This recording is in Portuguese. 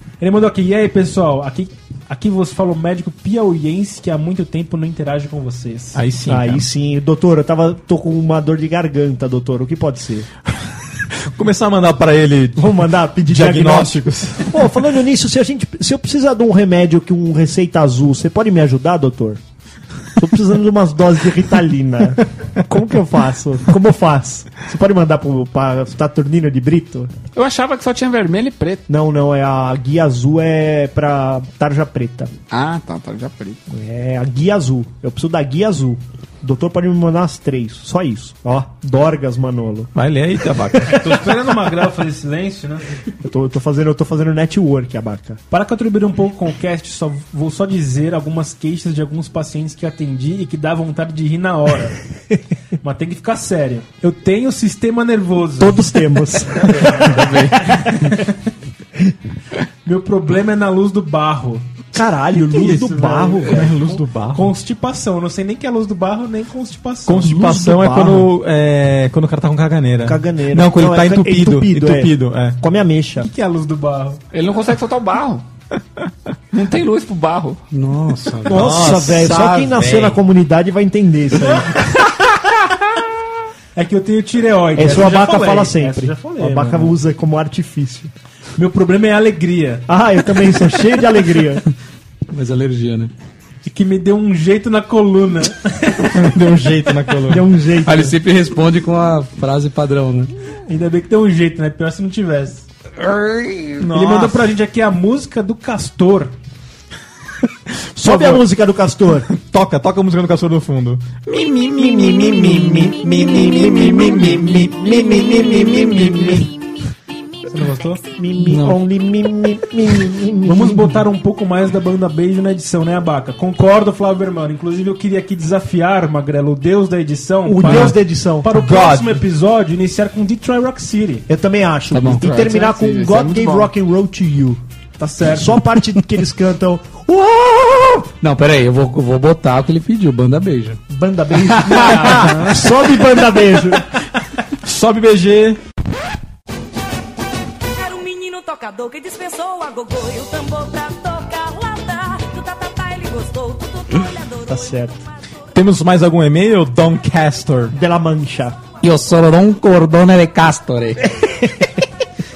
Ele mandou aqui, e aí pessoal, aqui, aqui vos fala o médico piauiense que há muito tempo não interage com vocês. Aí sim. então. Aí cara. sim, doutor, eu tava, tô com uma dor de garganta, doutor. O que pode ser? Começar a mandar para ele Vamos mandar pedir diagnóstico. diagnósticos. Pô, falando nisso, se, a gente, se eu precisar de um remédio que um receita azul, você pode me ajudar, doutor? Tô precisando de umas doses de Ritalina. Como que eu faço? Como eu faço? Você pode mandar pro, pra Saturnino de Brito? Eu achava que só tinha vermelho e preto. Não, não, é a guia azul é pra tarja preta. Ah, tá, tá, já preto. É a guia azul. Eu preciso da guia azul. O doutor pode me mandar as três, só isso. Ó, Dorgas Manolo. Vai ler aí, tabaca. Tô esperando uma grava fazer silêncio, né? Eu tô, eu tô fazendo, eu tô fazendo network, abaca. Para contribuir um pouco com o cast, só, vou só dizer algumas queixas de alguns pacientes que atendi e que dá vontade de rir na hora. Mas tem que ficar sério. Eu tenho sistema nervoso. Todos temos. Meu problema é na luz do barro. Caralho, luz isso, do barro, velho? velho. É, Luz do barro. Constipação. Eu Não sei nem que é luz do barro, nem constipação. Constipação Luz é do barro. quando, é quando o cara tá com caganeira. Caganeira. Não, quando ele tá é ca- entupido. Entupido, é. é. Come ameixa. O que que é a luz do barro? Ele não consegue soltar o barro. Não tem luz pro barro. Nossa, velho. Nossa, Nossa, velho. Só quem nasceu velho. na comunidade vai entender isso aí. É que eu tenho tireoide. É isso o Essa eu já Abaca falei. fala Essa eu sempre. já falei, o Abaca mano. usa como artifício. Meu problema é a alegria. Ah, eu também sou cheio de alegria. Mas alergia, né? E que me deu um jeito na coluna. Deu um jeito na coluna. Deu um jeito. Aí Ah, ele sempre responde com a frase padrão, né? Ainda bem que deu um jeito, né? Pior se não tivesse. Nossa. Ele mandou pra gente aqui a música do Castor. Sobe a música do Castor. Toca, toca a música do cachorro no fundo. Você não gostou? Mimi, only mimi, mimi. Vamos botar um pouco mais da banda Beijo na edição, né, Abaca? Concordo, Flávio Hermano. Inclusive, eu queria aqui desafiar, Magrelo, o deus da edição. O deus da edição. Para o God. próximo episódio, iniciar com Detroit Rock City. Eu também acho. Tá bom. e terminar com Isso é God muito Gave bom. Rock and Roll to You. Tá certo. Só a parte que eles cantam. Uou! Não, peraí, eu vou, eu vou botar o que ele pediu, banda beijo. Banda beijo. Sobe banda beijo. Sobe BG. Era um menino tocador que dispensou a gogô e o tambor pra tocar lata. Do tatatá ele gostou, do tutô ele adorou. Tá certo. Temos mais algum e-mail? Doncaster. De la Mancha. Eu sou Don Cordone de Castore.